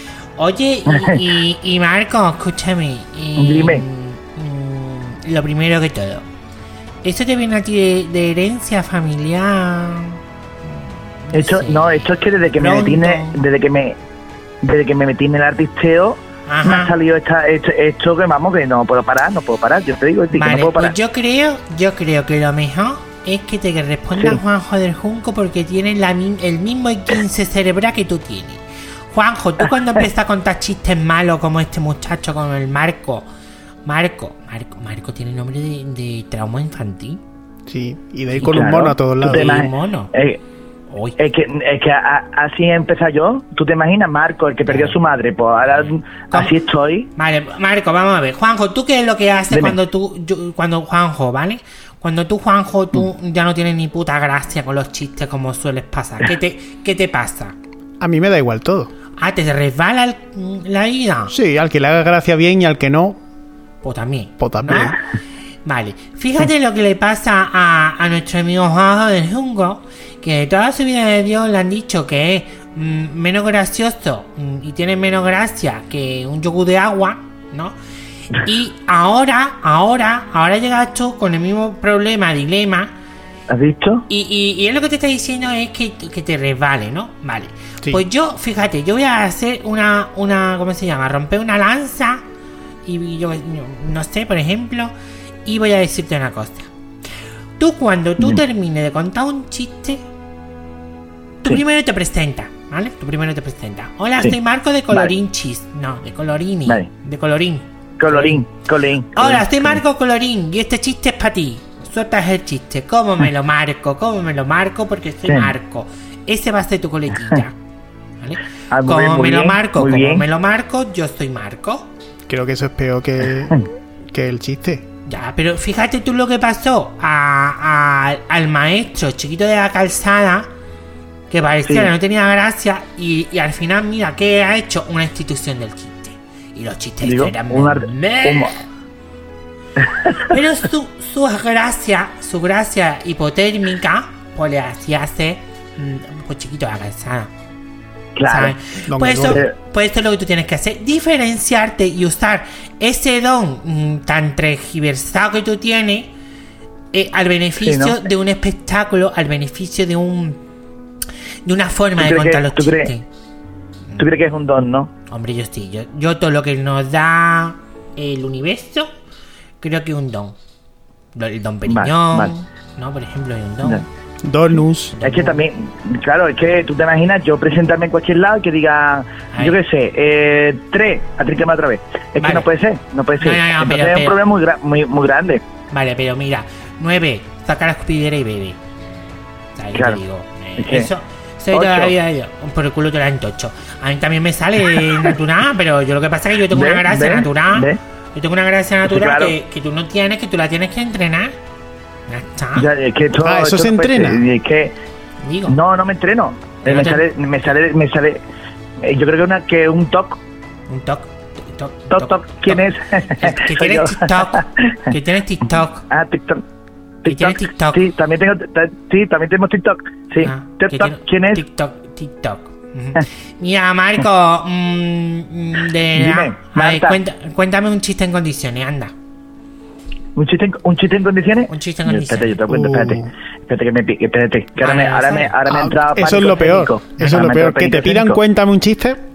Oye, y, y- y Marco, escúchame. y- Dime. mm, Lo primero que todo. ¿Esto te viene a ti de, de herencia familiar? Mm, Esto, Sí. no, esto es que desde que me Pronto. metí en el- desde que me desde que me metí en el artisteo me ha Ajá. salido esta, esto, esto que vamos que no puedo parar, no puedo parar, yo te digo, que no Vale, puedo parar. pues yo creo, yo creo que lo mejor es que te responda Sí. Juanjo del Junco porque tiene la mi- el mismo 15 cerebral que tú tienes. Juanjo, tú cuando empiezas a contar chistes malos como este muchacho con el Marco, Marco, Marco, Marco tiene nombre de, de trauma infantil. Sí, y de ir con un Claro, mono a todos tú lados. te Sí, imaginas- mono. Eh, Uy, Es que, es que a- a- así empecé yo. ¿Tú te imaginas, Marco, el que perdió a su madre? Pues ahora así estoy. Vale, Marco, vamos a ver. Juanjo, ¿tú qué es lo que haces Dime. cuando tú, yo- cuando Juanjo, ¿vale? Cuando tú, Juanjo, tú ya no tienes ni puta gracia con los chistes como sueles pasar. ¿Qué te, qué te pasa? A mí me da igual todo. Ah, te resbala el- la vida. Sí, al que le haga gracia bien y al que no, Pues también. Pues también. Vale. Fíjate lo que le pasa a, a nuestro amigo Juanjo del Jungo, que de toda su vida de Dios le han dicho que es mm, menos gracioso mm, y tiene menos gracia que un yogur de agua, ¿no? Y ahora, ahora, ahora llegas tú con el mismo problema, dilema, ¿Has visto? y, y, y él lo que te está diciendo es que, que te resbale, ¿no? Vale. Sí. Pues yo, fíjate, yo voy a hacer una, una ¿cómo se llama? Romper una lanza y yo, no sé, por ejemplo, y voy a decirte una cosa. Tú cuando tú termines de contar un chiste, tú primero te presentas, ¿vale? Tú primero te presentas. Hola, Sí. soy Marco de Colorinchis. No, de Colorini. Vale. De Colorín. Colorín, colorín. Hola, colorín. soy Marco Colorín y este chiste es para ti. Sueltas el chiste, cómo me lo marco, cómo me lo marco porque soy Ah. Sí. Marco. Ese va a ser tu coletilla. ¿Vale? Ah, muy bien, Como muy me lo bien, marco, muy como bien. me lo marco, yo soy Marco. creo que eso es peor que, que el chiste. Ya, pero fíjate tú lo que pasó a- a- al maestro chiquito de la calzada, que parecía Sí. que no tenía gracia, y, y al final, mira, ¿qué ha hecho? Una institución del chiste. Y los chistes Digo, eran un ar- meh. un- Pero su, su gracia, su gracia hipotérmica, pues le hacía hacer mm, pues chiquito la calzada. Claro. ¿sabes? Don Pues eso, Gregorio. pues eso es lo que tú tienes que hacer, diferenciarte y usar ese don mm, tan transversado que tú tienes eh, al beneficio Sí, ¿no? de un espectáculo, al beneficio de un de una forma de ¿Tú crees contar que- los tú crees? chistes. ¿Tú crees que es un don, no? Hombre, yo sí, yo, yo todo lo que nos da el universo, creo que es un don. Lo- El don Vale, Periñón, vale. ¿no? Por ejemplo, es un don. Vale. Donus. Es que también, claro, es que tú te imaginas yo presentarme en cualquier lado y que diga, Ay. yo qué sé, eh, tres, atríqueme otra vez. Es Vale. que no puede ser, no puede ser. No, no, no, Entonces pero- es un pero- problema muy, gra- muy, muy grande. Vale, pero mira, 9, saca la escupidera y bebe. Ahí Claro. te digo. eh, Es que- eso, soy toda Ocho. la vida yo. Por el culo te la entocho. A mí también me sale natural, pero yo lo que pasa es que yo tengo Ve, una gracia ve, natural. ve. Yo tengo una gracia natural claro. que, que tú no tienes, que tú la tienes que entrenar. Ya está, Ya, es que esto- Ah, eso esto se no puede entrena. ser. Y Es que digo. No, no me entreno. Eh, No me, te- sale, me sale, me sale. eh, Yo creo que una que un toc, Un toc. Toc, toc, toc. ¿Quién es? Que, que Soy yo. tienes TikTok. Que tienes TikTok. Ah, TikTok. Que tienes TikTok. Sí, también tengo, ta- sí, también tenemos TikTok. Sí. Ah, que TikTok, tiene- ¿quién es? TikTok, TikTok. Ujú. Mira, Marco, mm, mm, de Dime, a ver, Marta. cuenta- cuéntame un chiste en condiciones, anda. ¿Un chiste, en, ¿Un chiste en condiciones? Un chiste en Yo- condiciones. Espérate, yo te lo cuento, espérate. Uh. Espérate que me pi- espérate. Que ahora Vale, me, ahora me, sale. ahora me ha Ah, entrado eso es pánico lo peor. escénico. Eso es lo Me ha peor. entrado Que te pánico pidan escénico. cuéntame un chiste.